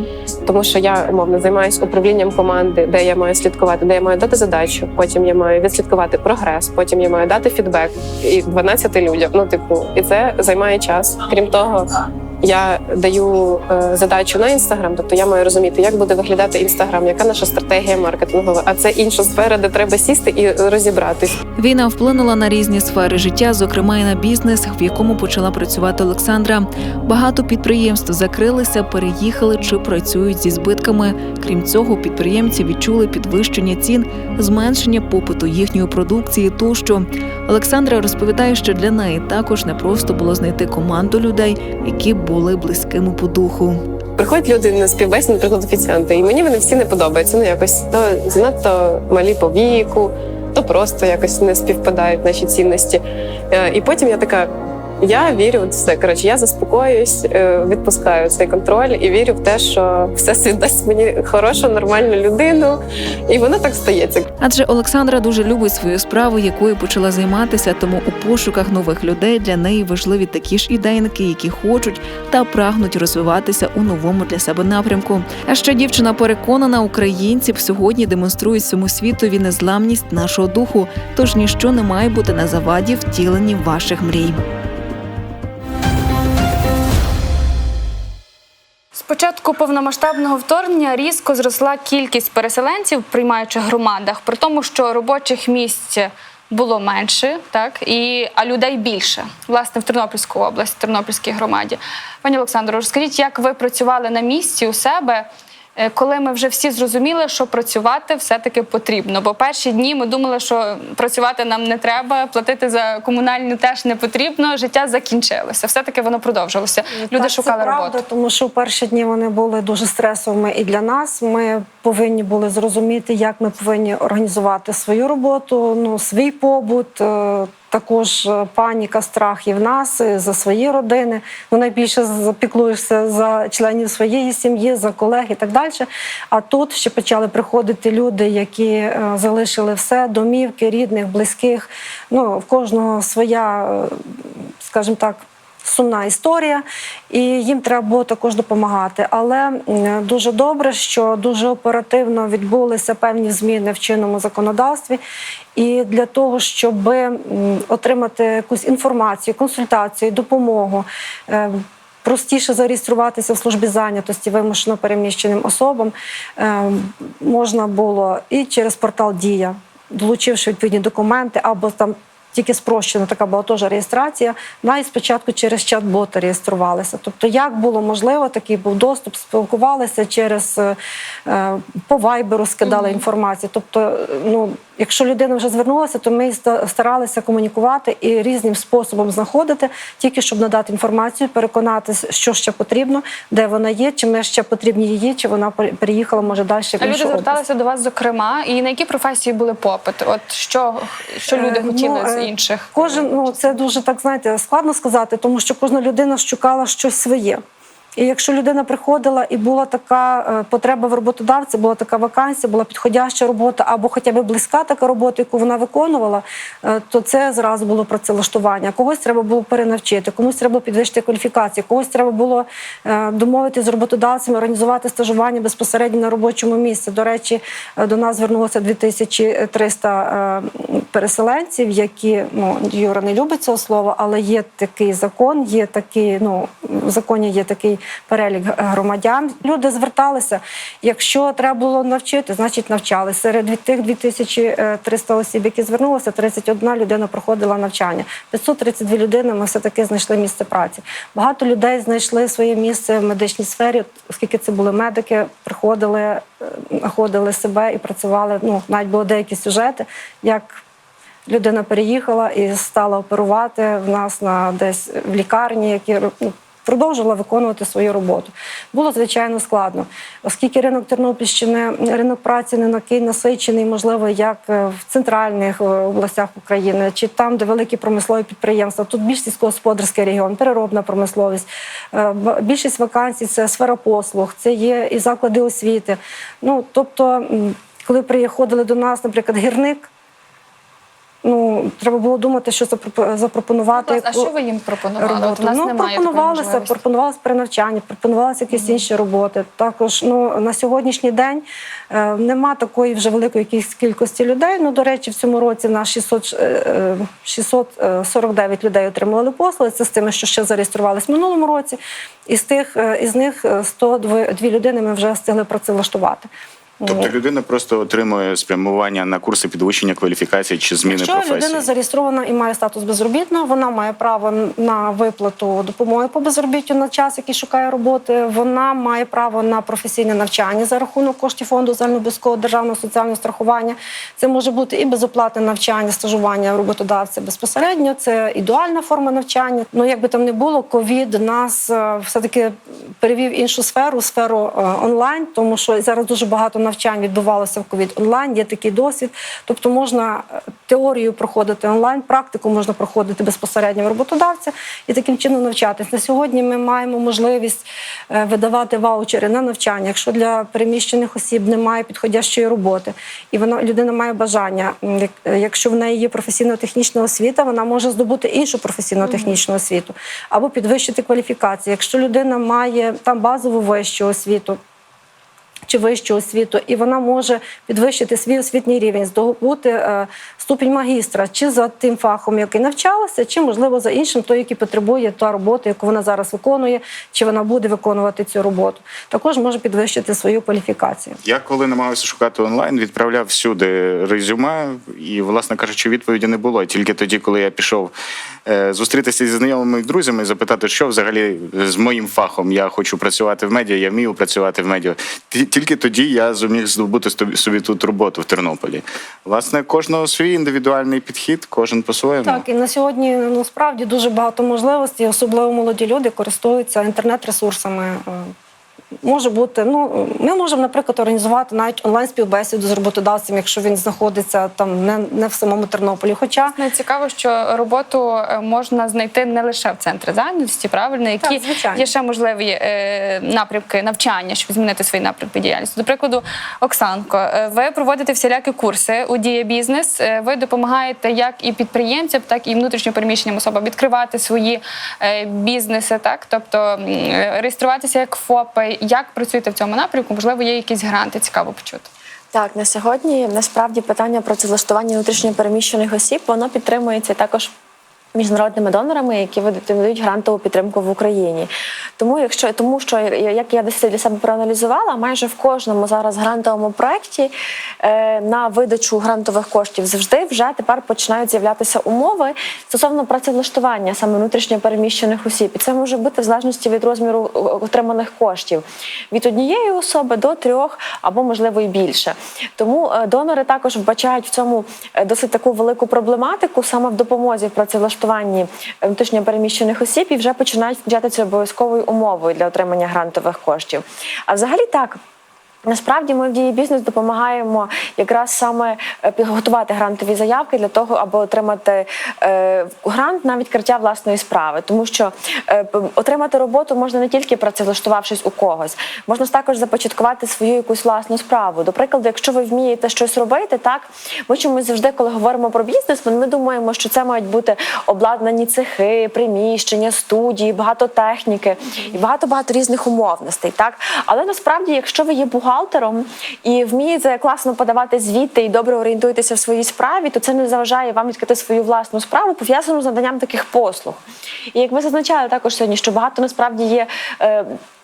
тому що я умовно займаюся управлінням команди, де я маю слідкувати, де я маю дати задачу. Потім я маю відслідкувати прогрес, потім я маю дати фідбек і 12 людям. Ну, типу, і це займає час. Крім того. Я даю е, задачу на інстаграм, тобто я маю розуміти, як буде виглядати інстаграм, яка наша стратегія маркетингова. А це інша сфера, де треба сісти і розібратись. Війна вплинула на різні сфери життя, зокрема і на бізнес, в якому почала працювати Олександра. Багато підприємств закрилися, переїхали чи працюють зі збитками. Крім цього, підприємці відчули підвищення цін, зменшення попиту їхньої продукції. Тощо Олександра розповідає, що для неї також непросто було знайти команду людей, які були близькими по духу. Приходять люди на співбесіду, наприклад, офіціанти, і мені вони всі не подобаються. Ну якось то занадто малі по віку, то просто якось не співпадають наші цінності. Е, І потім я така. Я вірю в все. Коротше, я заспокоююсь, е, відпускаю цей контроль і вірю в те, що все дасть мені хорошу, нормальну людину, і воно так стається. Адже Олександра дуже любить свою справу, якою почала займатися, тому у пошуках нових людей для неї важливі такі ж ідейники, які хочуть та прагнуть розвиватися у новому для себе напрямку. А ще дівчина переконана, українці б сьогодні демонструють всьому світові незламність нашого духу, тож ніщо не має бути на заваді втіленні ваших мрій. Початку повномасштабного вторгнення різко зросла кількість переселенців в громадах, при тому, що робочих місць було менше, так і а людей більше. Власне, в Тернопільську область, в Тернопільській громаді. Пані Олександро, розкажіть, як ви працювали на місці у себе? Е, Коли ми вже всі зрозуміли, що працювати все-таки потрібно. Бо перші дні ми думали, що працювати нам не треба, платити за комунальні теж не потрібно. Життя закінчилося. Все-таки воно продовжилося. Люди Так, шукали це правда, роботу. тому що перші дні вони були дуже стресовими і для нас. Ми повинні були зрозуміти, як ми повинні організувати свою роботу, ну свій побут. Також е, паніка, страх і в нас і за свої родини. Ну найбільше запіклуєшся за членів своєї сім'ї, за колег і так далі. А тут ще почали приходити люди, які е, залишили все, домівки, рідних, близьких. Ну в кожного своя, е, скажімо так сумна історія, і їм треба було також допомагати. Але дуже добре, що дуже оперативно відбулися певні зміни в чинному законодавстві. І для того, щоб отримати якусь інформацію, консультацію, допомогу. е, Простіше зареєструватися в службі зайнятості вимушено переміщеним особам е, можна було і через портал Дія, долучивши відповідні документи або там тільки спрощена така була теж реєстрація. Навіть спочатку через чат-боти реєструвалися. Тобто, як було можливо, такий був доступ, спілкувалися через е, по вайберу, скидали інформацію. Тобто, ну якщо людина вже звернулася, то ми старалися комунікувати і різним способом знаходити, тільки щоб надати інформацію, переконатися, що ще потрібно, де вона є, чи ми ще потрібні її, чи вона пере- переїхала, може далі А люди зверталися до вас, зокрема, і на які професії були попит? От що, що люди Е, хотіли ну, з е, інших? Кожен ну це дуже так знаєте, складно сказати, тому що кожна людина шукала щось своє. І якщо людина приходила і була така е, потреба в роботодавці, була така вакансія, була підходяща робота, або хоча б близька така робота, яку вона виконувала, е, то це зразу було працевлаштування. Когось треба було перенавчити, комусь треба було підвищити кваліфікацію, когось треба було е, домовитися з роботодавцями, організувати стажування безпосередньо на робочому місці. До речі, до нас звернулося 2300 е, переселенців, які ну Юра не любить цього слова, але є такий закон, є такий, ну в законі є такий перелік громадян. Люди зверталися. Якщо треба було навчити, значить навчали. Серед тих 2300 осіб, які звернулися, 31 людина проходила навчання. 532 людини ми все таки знайшли місце праці. Багато людей знайшли своє місце в медичній сфері, оскільки це були медики, приходили, е, знаходили себе і працювали. Ну навіть були деякі сюжети, як людина переїхала і стала оперувати в нас на десь в лікарні, які ну, продовжила виконувати свою роботу. Було звичайно складно, оскільки ринок Тернопільщини, ринок праці не такий насичений, можливо, як е, в центральних е, областях України, чи там, де великі промислові підприємства. Тут більш сільськогосподарський регіон, переробна промисловість. Е, Більшість вакансій це сфера послуг, це є і заклади освіти. Ну тобто, коли приходили до нас, наприклад, гірник. Ну, треба було думати, що запропо- запропонувати. Клас, а що ви їм пропонували? От у нас ну, немає можливості. пропонувалися перенавчання, пропонувалися якісь інші роботи. Також ну, на сьогоднішній день е, нема такої вже великої кількості- кількості людей. Ну, до речі, в цьому році на 600, е, е, 649 людей отримували послуги. Це з тими, що ще зареєструвалися в минулому році. Із тих е, із них е, 102 дві людини ми вже встигли працевлаштувати. Тобто людина просто отримує спрямування на курси підвищення кваліфікації чи зміни Якщо професії. людина зареєстрована і має статус безробітного, вона має право на виплату допомоги по безробіттю на час, який шукає роботи. Вона має право на професійне навчання за рахунок коштів фонду загальнообов'язкового державного соціального страхування. Це може бути і безоплатне навчання, стажування роботодавця безпосередньо. Це ідеальна форма навчання. Ну як би там не було, ковід нас все таки перевів іншу сферу, сферу е, онлайн, тому що зараз дуже багато навчань відбувалося в ковід онлайн. Є такий досвід. Тобто можна е, теорію проходити онлайн, практику можна проходити безпосередньо в роботодавця і таким чином навчатись. На сьогодні ми маємо можливість е, видавати ваучери на навчання. Якщо для переміщених осіб немає підходящої роботи, і вона людина має бажання. е, Якщо в неї є професійно-технічна освіта, вона може здобути іншу професійно-технічну освіту або підвищити кваліфікацію. Якщо людина має там базову вищу освіту чи вищу освіту, і вона може підвищити свій освітній рівень, здобути е, ступінь магістра, чи за тим фахом, який навчалася, чи можливо за іншим, той, який потребує та робота, яку вона зараз виконує, чи вона буде виконувати цю роботу. Також може підвищити свою кваліфікацію. Я коли намагався шукати онлайн, відправляв всюди резюме, і, власне кажучи, відповіді не було. Тільки тоді, коли я пішов е, зустрітися зі знайомими і друзями, запитати, що взагалі з моїм фахом я хочу працювати в медіа, я вмію працювати в медіа. Ті- Тільки тоді я зуміг здобути собі тут роботу в Тернополі. Власне, кожного свій індивідуальний підхід, кожен по-своєму. Так, і на сьогодні насправді дуже багато можливостей, особливо молоді люди користуються інтернет-ресурсами. Може бути, ну ми можемо, наприклад, організувати навіть онлайн співбесіду з роботодавцем, якщо він знаходиться там не, не в самому Тернополі. Хоча Ну, цікаво, що роботу е, можна знайти не лише в центрі зайнятості, правильно, які Так, звичайно. є ще можливі е, напрямки навчання, щоб змінити свої напрямки діяльності. До прикладу, Оксанко, е, ви проводите всілякі курси у дія бізнес. Е, Ви допомагаєте як і підприємцям, так і внутрішньопереміщеним особам відкривати свої е, бізнеси, так тобто е, реєструватися як ФОПи. Як працюєте в цьому напрямку? Можливо, є якісь гранти, цікаво почути. Так, на сьогодні насправді питання про працевлаштування внутрішньопереміщених осіб воно підтримується також міжнародними донорами, які надають грантову підтримку в Україні. Тому, якщо тому, що як я десь для себе проаналізувала, майже в кожному зараз грантовому проєкті е, на видачу грантових коштів завжди вже тепер починають з'являтися умови стосовно працевлаштування саме внутрішньопереміщених осіб. І це може бути в залежності від розміру отриманих коштів від однієї особи до трьох або можливо і більше. Тому е, донори також вбачають в цьому е, досить таку велику проблематику саме в допомозі в працевлаштуванні е, внутрішньопереміщених осіб і вже починають включати обов'язковою умовою для отримання грантових коштів. А взагалі так. Насправді ми в дії бізнес допомагаємо якраз саме е, підготувати грантові заявки для того, аби отримати е, грант на відкриття власної справи, тому що е, отримати роботу можна не тільки працевлаштувавшись у когось, можна також започаткувати свою якусь власну справу. До прикладу, якщо ви вмієте щось робити, так ми чомусь завжди, коли говоримо про бізнес, ми думаємо, що це мають бути обладнані цехи, приміщення, студії, багато техніки і багато багато різних умовностей. Так, але насправді, якщо ви є бухгалтером і вмієте класно подавати звіти і добре орієнтуєтеся в своїй справі, то це не заважає вам відкрити свою власну справу, пов'язану з наданням таких послуг. І як ви зазначали також сьогодні, що багато насправді є.